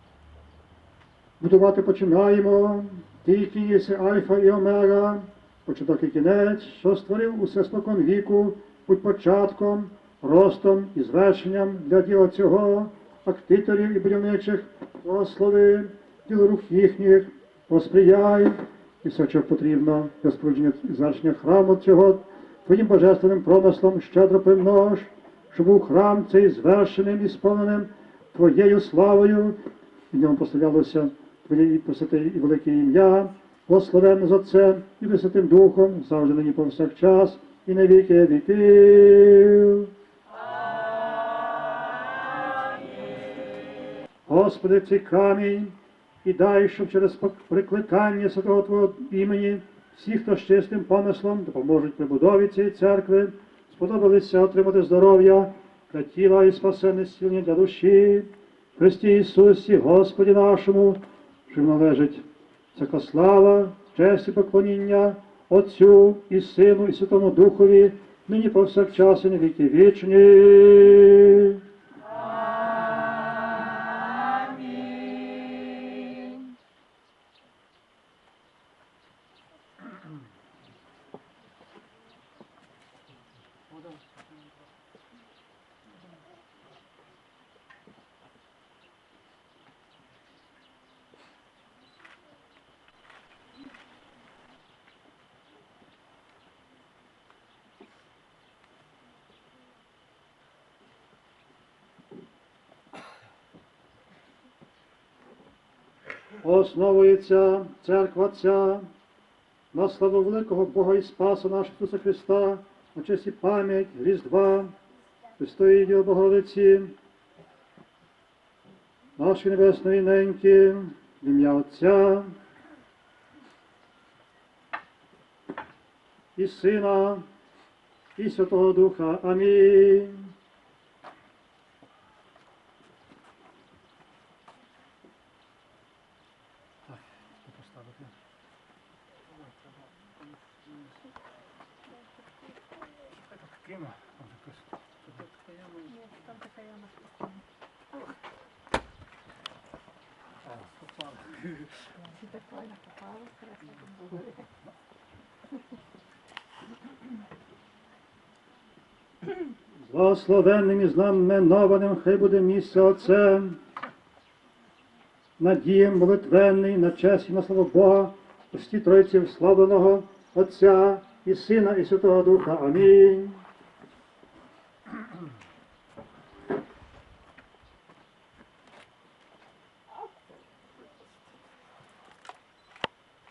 Будувати починаємо, який єси Альфа і Омега, початок і кінець, що створив усе спокон віку, будь початком, ростом і звершенням для діла цього, актиторів і будівничих, благослови, діл рук їхніх, посприяй, і все, що потрібно для спорудження і звершення храму цього, твоїм божественним промислом щедро примнож, щоб був храм цей звершеним і сповненим Твоєю славою, і в ньому поставлялося Твоє і посвяте і велике ім'я, благословенно за це і Висвятим Духом, завжди нині повсякчас, і на віки віків. Господи, цей камінь, і дай, щоб через прикликання святого Твого імені всі, хто з чистим помислом допоможуть прибудові цієї церкви, сподобалися отримати здоров'я для тіла і спасенне зцілення для душі. Христі Ісусі, Господі нашому, що належить всяка слава, честь і поклоніння Отцю і Сину, і Святому Духові, нині повсякчас і на віки вічні. Основується церква ця на славу великого Бога і Спаса нашого Ісуса Христа, на честь і пам'ять Різдва, Христої Діла Богородиці, нашої небесної неньки, ім'я Отця і Сина, і Святого Духа. Амінь. Благословенним і знаменованим хай буде місце Отцем, надієм молитвенний на честь і на славу Бога, усі Тройці вславленого Отця і Сина, і Святого Духа. Амінь.